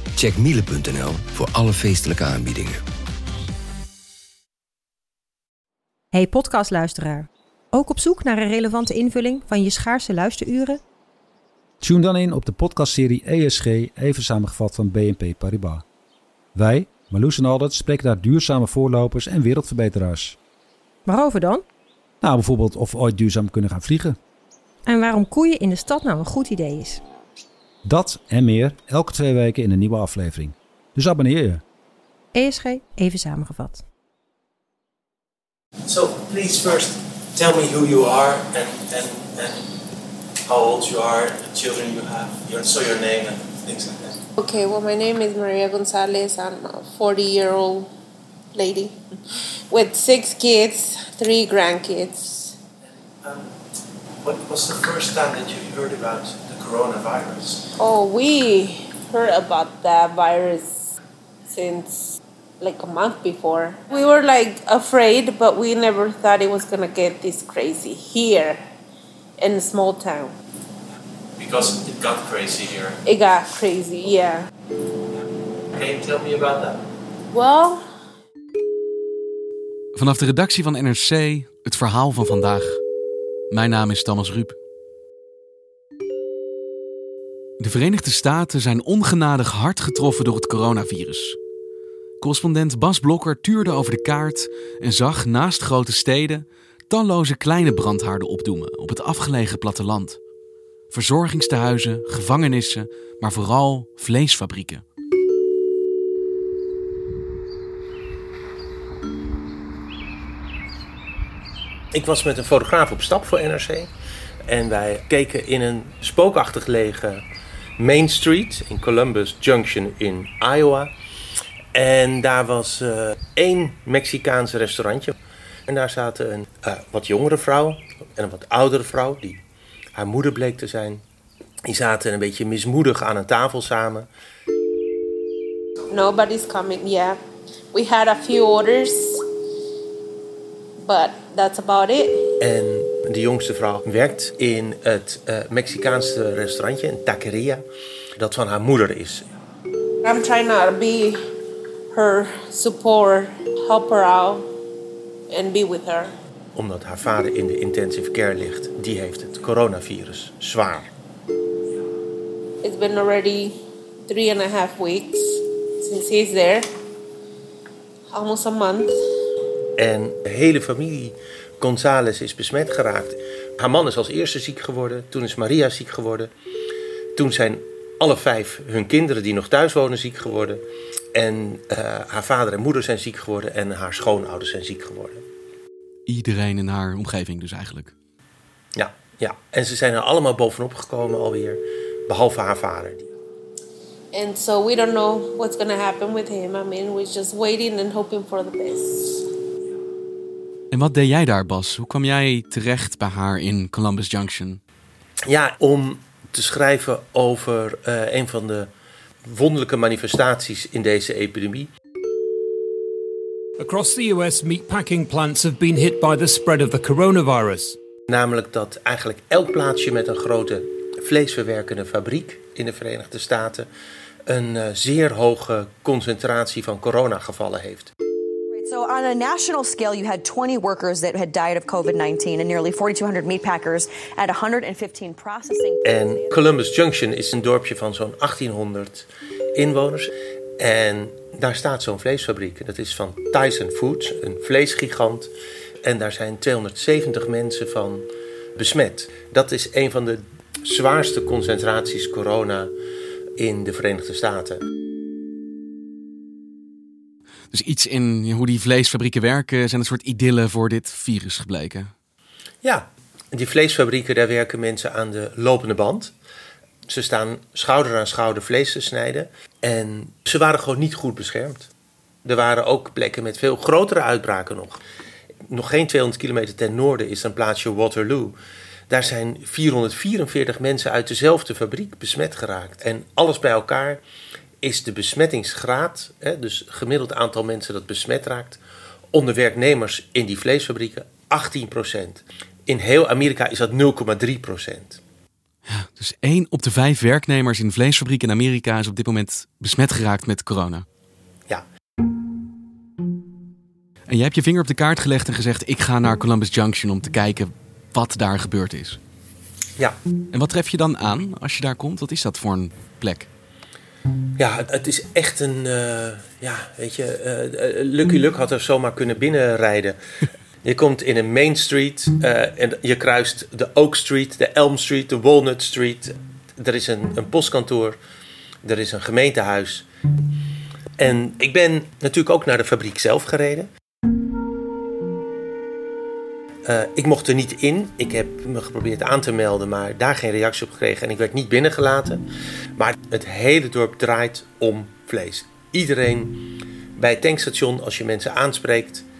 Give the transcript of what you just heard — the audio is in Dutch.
Check miele.nl voor alle feestelijke aanbiedingen. Hey podcastluisteraar. Ook op zoek naar een relevante invulling van je schaarse luisteruren? Tune dan in op de podcastserie ESG, even samengevat van BNP Paribas. Wij, Marloes en Aldert, spreken daar duurzame voorlopers en wereldverbeteraars. Waarover dan? Nou, bijvoorbeeld of we ooit duurzaam kunnen gaan vliegen. En waarom koeien in de stad nou een goed idee is? Dat en meer elke twee weken in een nieuwe aflevering. Dus abonneer je. ESG, even samengevat. So please first tell me who you are and, and, and how old you are, the children you have, your, so your name and things like that. Okay, well, my name is Maria Gonzalez. I'm a 40 year old lady with six kids, three grandkids. Um, what was the first time that you heard about the coronavirus? Oh, we heard about that virus since like a month before. We were like afraid, but we never thought it was gonna get this crazy here in a small town. Because it got crazy here. It got crazy, yeah. Can you tell me about that? Well, Vanaf de redactie van NRC het verhaal van vandaag. Mijn naam is Thomas Ruip. De Verenigde Staten zijn ongenadig hard getroffen door het coronavirus. Correspondent Bas Blokker tuurde over de kaart en zag naast grote steden talloze kleine brandhaarden opdoemen op het afgelegen platteland. Verzorgingstehuizen, gevangenissen, maar vooral vleesfabrieken. Ik was met een fotograaf op stap voor NRC. En wij keken in een spookachtig gelegen Main Street in Columbus Junction in Iowa. En daar was eh, één Mexicaans restaurantje. En daar zaten een eh, wat jongere vrouw en een wat oudere vrouw, die haar moeder bleek te zijn. Die zaten een beetje mismoedig aan een tafel samen. nobody's coming. Yeah, we had a few orders, but that's about it. En de jongste vrouw werkt in het eh, Mexicaanse restaurantje, een taqueria, dat van haar moeder is. I'm trying to be her support, help her out, and be with her. Omdat haar vader in de intensive care ligt, die heeft het coronavirus zwaar. It's been already three and a half weeks since he's there, almost a month. En de hele familie González is besmet geraakt. Haar man is als eerste ziek geworden, toen is Maria ziek geworden. Toen zijn alle vijf hun kinderen die nog thuis wonen ziek geworden. En eh, haar vader en moeder zijn ziek geworden en haar schoonouders zijn ziek geworden. Iedereen in haar omgeving dus eigenlijk. Ja, ja. En ze zijn er allemaal bovenop gekomen alweer, behalve haar vader. And so we don't know what's gonna happen with him. I mean, we're just waiting and hoping for the best. En wat deed jij daar, Bas? Hoe kwam jij terecht bij haar in Columbus Junction? Ja, om te schrijven over eh, een van de wonderlijke manifestaties in deze epidemie. Across the US, meatpacking plants have been hit by the spread of the coronavirus. Namelijk dat eigenlijk elk plaatsje met een grote vleesverwerkende fabriek in de Verenigde Staten een eh, zeer hoge concentratie van coronagevallen heeft. So, on a national scale, you had 20 workers that had died of COVID 19 and nearly 4,200 meatpackers at 115 processing. En Columbus Junction is een dorpje van zo'n 1800 inwoners. En daar staat zo'n vleesfabriek. Dat is van Tyson Foods, een vleesgigant. En daar zijn 270 mensen van besmet. Dat is een van de zwaarste concentraties corona in de Verenigde Staten. Dus iets in hoe die vleesfabrieken werken zijn een soort idylle voor dit virus gebleken. Ja, die vleesfabrieken, daar werken mensen aan de lopende band. Ze staan schouder aan schouder vlees te snijden. En ze waren gewoon niet goed beschermd. Er waren ook plekken met veel grotere uitbraken nog. nog geen 200 kilometer ten noorden is een plaatsje Waterloo. Daar zijn 444 mensen uit dezelfde fabriek besmet geraakt. En alles bij elkaar is de besmettingsgraad, hè, dus gemiddeld aantal mensen dat besmet raakt, onder werknemers in die vleesfabrieken 18% In heel Amerika is dat 0,3 Ja, dus één op de vijf werknemers in vleesfabrieken in Amerika is op dit moment besmet geraakt met corona. Ja. En jij hebt je vinger op de kaart gelegd en gezegd: Ik ga naar Columbus Junction om te kijken wat daar gebeurd is. Ja. En wat tref je dan aan als je daar komt? Wat is dat voor een plek? Ja, het, is echt een. eh, ja, weet je. eh, Lucky Luck had er zomaar kunnen binnenrijden. Je komt in een Main Street eh, en je kruist de Oak Street, de Elm Street, de Walnut Street. Er is een, een postkantoor, er is een gemeentehuis. En ik ben natuurlijk ook naar de fabriek zelf gereden. Eh, ik mocht er niet in. Ik heb me geprobeerd aan te melden, maar daar geen reactie op gekregen. En ik werd niet binnengelaten. Maar het hele dorp draait om vlees. Iedereen bij het tankstation, als je mensen aanspreekt,